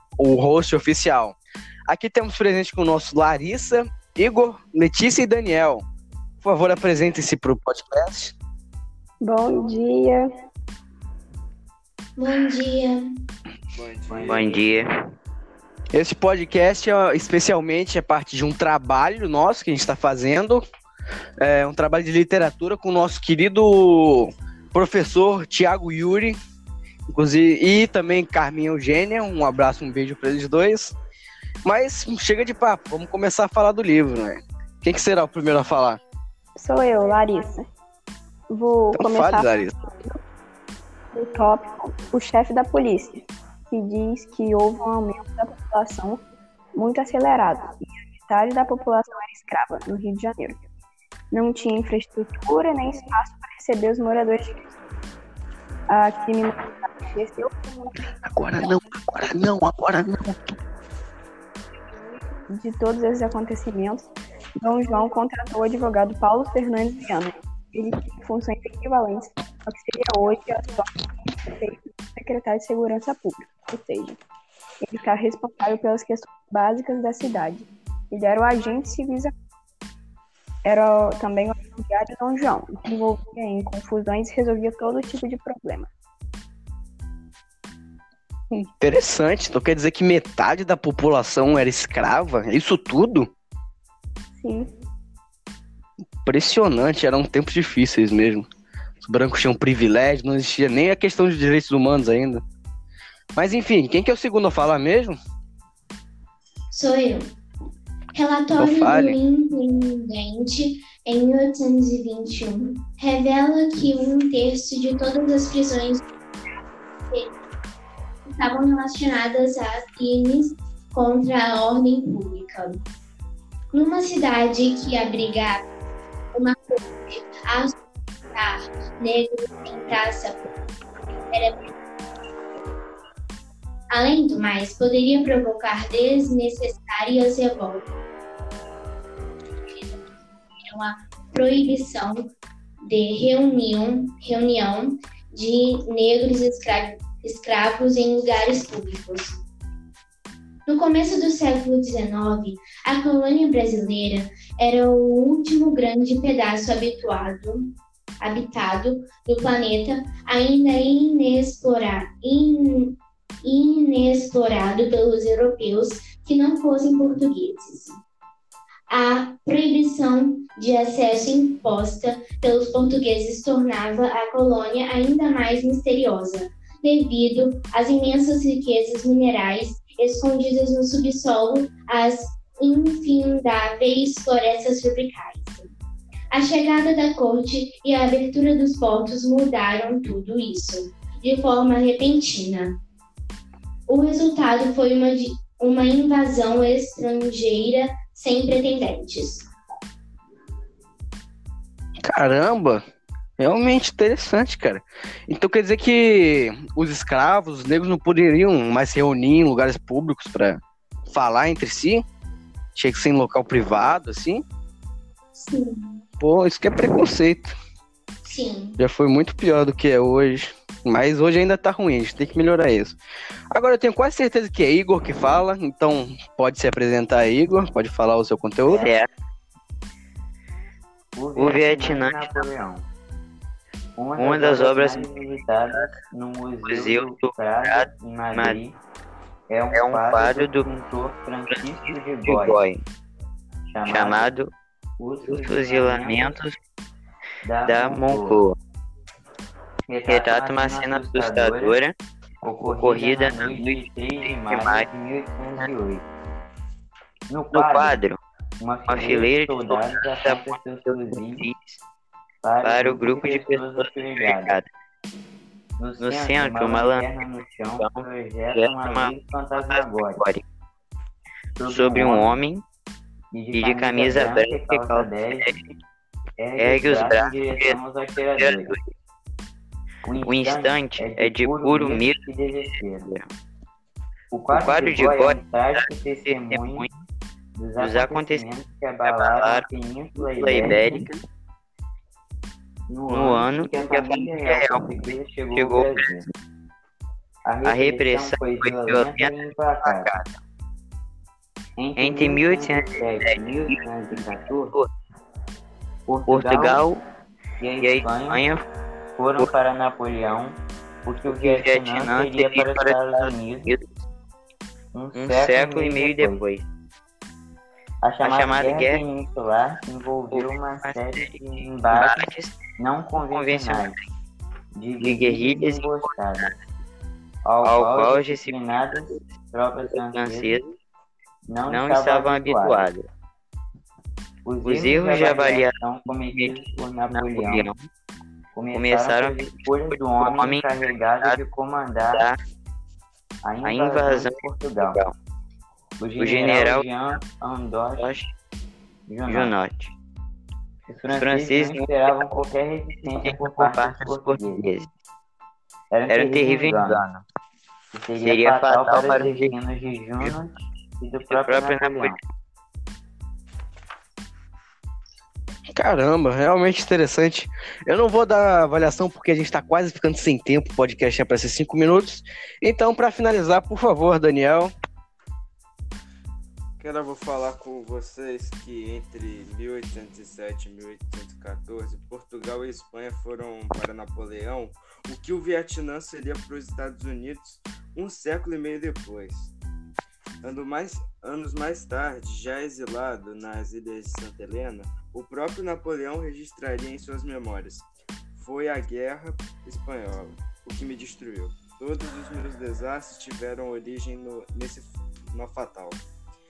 o host oficial. Aqui temos presente com o nosso Larissa, Igor, Letícia e Daniel. Por favor, apresentem-se para o podcast. Bom dia. Bom dia. Bom dia. Esse podcast é especialmente é parte de um trabalho nosso que a gente está fazendo, é um trabalho de literatura com o nosso querido professor Tiago Yuri, inclusive, e também Carminha Eugênia. Um abraço, um beijo para eles dois. Mas chega de papo, vamos começar a falar do livro, né? Quem que será o primeiro a falar? Sou eu, Larissa. Vou então começar fale, Larissa. o tópico, o chefe da polícia que diz que houve um aumento da população muito acelerado e a metade da população era escrava no Rio de Janeiro. Não tinha infraestrutura nem espaço para receber os moradores de A criminalidade cresceu. Agora não, agora não, agora não. De todos esses acontecimentos, Dom João contratou o advogado Paulo Fernandes Viana. Ele tinha funções equivalentes ao que seria hoje a sua secretário de Segurança Pública, ou seja, ele está responsável pelas questões básicas da cidade. Ele era o agente civil, era também o auxiliário Dom João, que envolvia em confusões e resolvia todo tipo de problema. Interessante, então quer dizer que metade da população era escrava? Isso tudo? Sim. Impressionante, eram tempos difíceis mesmo. Os brancos tinham privilégio, não existia nem a questão de direitos humanos ainda. Mas enfim, quem que é o segundo a falar mesmo? Sou eu. Relatório do intendente em 1821 revela que um terço de todas as prisões estavam relacionadas a crimes contra a ordem pública. Numa cidade que abrigava uma corte a negros em praça era Além do mais, poderia provocar desnecessárias revoltas. Uma proibição de reunião, reunião de negros escra escravos em lugares públicos. No começo do século XIX, a colônia brasileira era o último grande pedaço habituado habitado do planeta ainda inexplorado, in, inexplorado pelos europeus que não fossem portugueses. A proibição de acesso imposta pelos portugueses tornava a colônia ainda mais misteriosa, devido às imensas riquezas minerais escondidas no subsolo, às infindáveis florestas tropicais. A chegada da corte e a abertura dos portos mudaram tudo isso, de forma repentina. O resultado foi uma, uma invasão estrangeira sem pretendentes. Caramba! Realmente interessante, cara. Então quer dizer que os escravos, os negros não poderiam mais se reunir em lugares públicos para falar entre si? Tinha que ser em local privado, assim? Sim. Pô, isso que é preconceito. Sim. Já foi muito pior do que é hoje. Mas hoje ainda tá ruim, a gente tem que melhorar isso. Agora eu tenho quase certeza que é Igor que fala, então pode se apresentar, Igor, pode falar o seu conteúdo. É. O Vietnã de Napoleão. Uma das obras visitadas no Museu do Prado, em Madrid, é um, É um quadro do pintor Francisco de Goy, chamado Os Fuzilamentos da, da. Moncoa. Retrata uma cena assustadora ocorrida na noite de 3 de maio de 1808. No quadro, uma fileira de soldados aponta seus fuzis para o grupo de pessoas afileiradas. No, centro, uma lanterna no chão projeta uma luz fantasmagórica sobre um homem e de camisa branca e calça 10 ergue os braços em direção aos atiradores. O instante é de puro medo e desespero. O quadro, de Goya é um trágico testemunho dos acontecimentos que abalaram a Península Ibérica no, no ano que a família real chegou, ao Brasil. a repressão foi violenta e implacável. Entre 1807 e 1814, Portugal Portugal e a a Espanha foram para Napoleão, porque o Vietnã teria para os Estados Unidos um, um século e meio depois. A chamada, chamada Guerra Guerra Peninsular envolveu uma série de embates não convencionais, de, de guerrilhas emboscadas, ao, ao qual as disciplinadas tropas francesas não, não estavam estavam habituadas. Habituados. Os, erros de avaliação cometidos por Napoleão Napoleão começaram escolhas do homem homem encarregado de comandar da a a invasão invasão de Portugal, Portugal, o general general Jean Andoche Junot. Os Os franceses não esperavam qualquer resistência por parte dos portugueses. portugueses. Era um terrível engano, seria, Seria fatal, fatal para os os destinos de Junot e do próprio, próprio Napoleão. Caramba, realmente interessante. Eu não vou dar avaliação porque a gente tá quase ficando sem tempo. O podcast é para ser cinco minutos. Então, para finalizar, por favor, Daniel. Eu vou falar com vocês que entre 1807 e 1814, Portugal e Espanha foram para Napoleão, o que o Vietnã seria para os Estados Unidos um século e meio depois. Ano mais, anos mais tarde, já exilado nas ilhas de Santa Helena, o próprio Napoleão registraria em suas memórias: Foi a Guerra Espanhola, o que me destruiu. Todos os meus desastres tiveram origem no, nesse nó fatal.